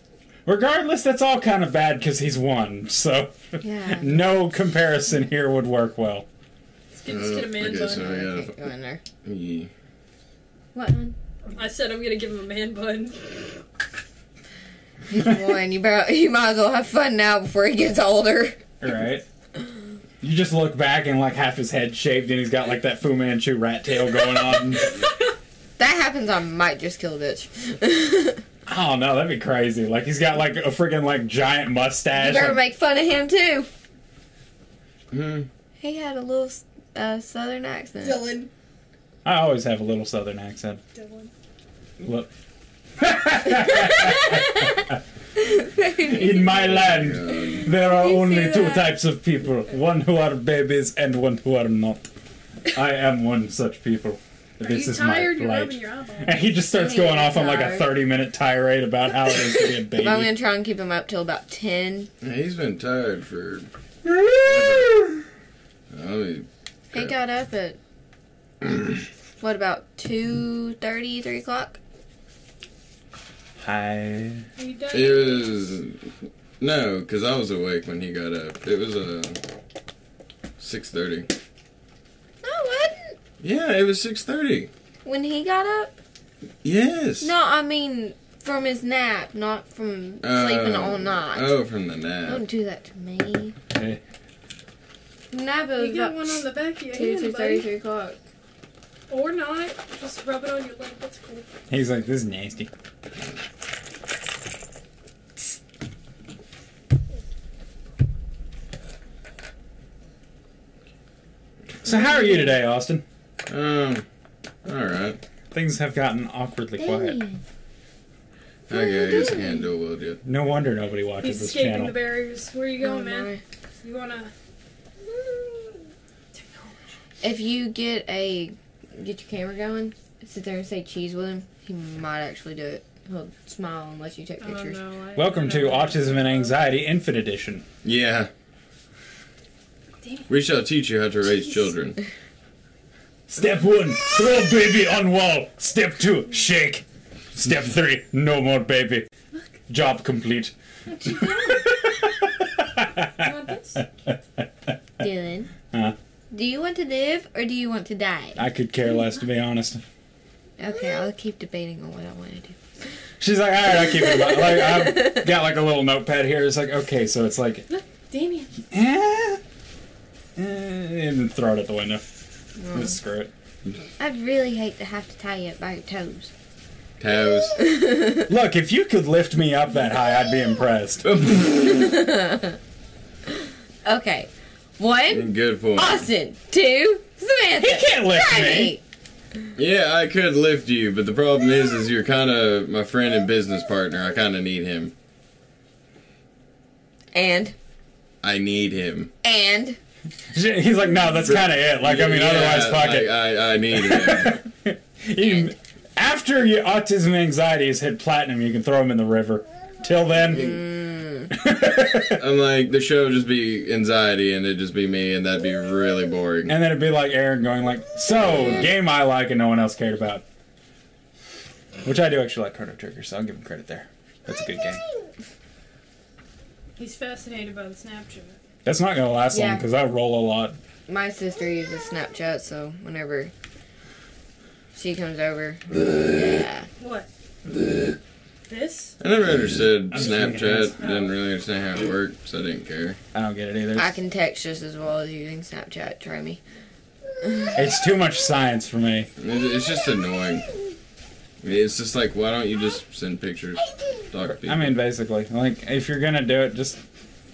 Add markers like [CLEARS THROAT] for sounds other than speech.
Regardless, that's all kind of bad because he's won. So Yeah. [LAUGHS] no comparison here would work well. Let's get this kid a uh, man bun. so I Can't go in there. Yeah. What? I said I'm gonna give him a man bun. He's one. You better. You might as well have fun now before he gets older. Right? You just look back and like half his head shaved, and he's got like that Fu Manchu rat tail going on. [LAUGHS] That happens. I might just kill a bitch. [LAUGHS] Oh no, that'd be crazy. Like he's got like a freaking like giant mustache. you mustache. better like- make fun of him too. Hmm. He had a little uh, southern accent. Dylan. I always have a little southern accent. Dylan. Look. [LAUGHS] In my land, there are only two types of people: one who are babies and one who are not. I am one such people. Are This you is tired? my You're plight. your. And he just starts going is off on like a 30 minute tirade about how it is to be a [LAUGHS] baby. But I'm gonna try and keep him up till about ten. Yeah, he's been tired for. [LAUGHS] I mean, He got up at [CLEARS THROAT] what about two thirty, three o'clock? Hi. Are you done? it was no, because I was awake when he got up. It was uh six thirty. No, it wasn't. Yeah, it was six thirty. When he got up? Yes. No, I mean from his nap, not from sleeping oh. all night. Oh, from the nap. Don't do that to me. Hey. Nap was You get about one on the back of your two, hand, two buddy. thirty, three o'clock. Or not. Just rub it on your leg. That's cool. He's like, this is nasty. So how are you today, Austin? Um, all right. Things have gotten awkwardly quiet. Okay, I guess I can't do it well yet. No wonder nobody watches He's this escaping channel. the barriers. Where are you going, Oh, man? my. You wanna? If you get a get your camera going, sit there and say cheese with him, he might actually do it. He'll smile unless you take Oh pictures. no. I, Welcome to. Autism and Anxiety Infant Edition. Yeah. Damn it. We shall teach you how to raise children. [LAUGHS] Step one, throw baby on wall. Step two, shake. Step three, no more baby. Job complete. You want this? Dylan, Huh? do you want to live or do you want to die? I could care less, to be honest. Okay, I'll keep debating on what I want to do. She's like, all right, I keep it. in. Like, I've got like a little notepad here. It's like, okay, so it's like, Damien. eh, eh, and then throw it at the window. Just screw it. I'd really hate to have to tie you up by your toes. Toes. [LAUGHS] Look, if you could lift me up that high, I'd be impressed. [LAUGHS] Okay, one, Good point. Austin. Two, Samantha. He can't lift Try me. Yeah, I could lift you, but the problem is, is you're kind of my friend and business partner. I kind of need him. And I need him. and [LAUGHS] He's like, no, that's kind of it. Like, I mean, Yeah, otherwise, fuck like, it. I, I need him. [LAUGHS] You- after your autism anxieties anxiety hit platinum, you can throw them in the river. Till then, mm. I'm like the show would just be anxiety, and it'd just be me, and that'd be really boring. and then it'd be like Aaron going like, "So, game I like and no one else cared about." Which I do actually like Chrono Trigger, so I'll give him credit there. That's a good game. He's fascinated by the Snapchat. That's not gonna last long because I roll a lot. My sister uses Snapchat, so whenever she comes over, yeah. What? This? I never understood I'm just making hands. Snapchat. Didn't really understand how it worked, so I didn't care. I don't get it either. I can text just as well as using Snapchat. Try me. [LAUGHS] It's too much science for me. It's just annoying. It's just like, why don't you just send pictures? Talk to people. I mean, basically, like if you're gonna do it, just.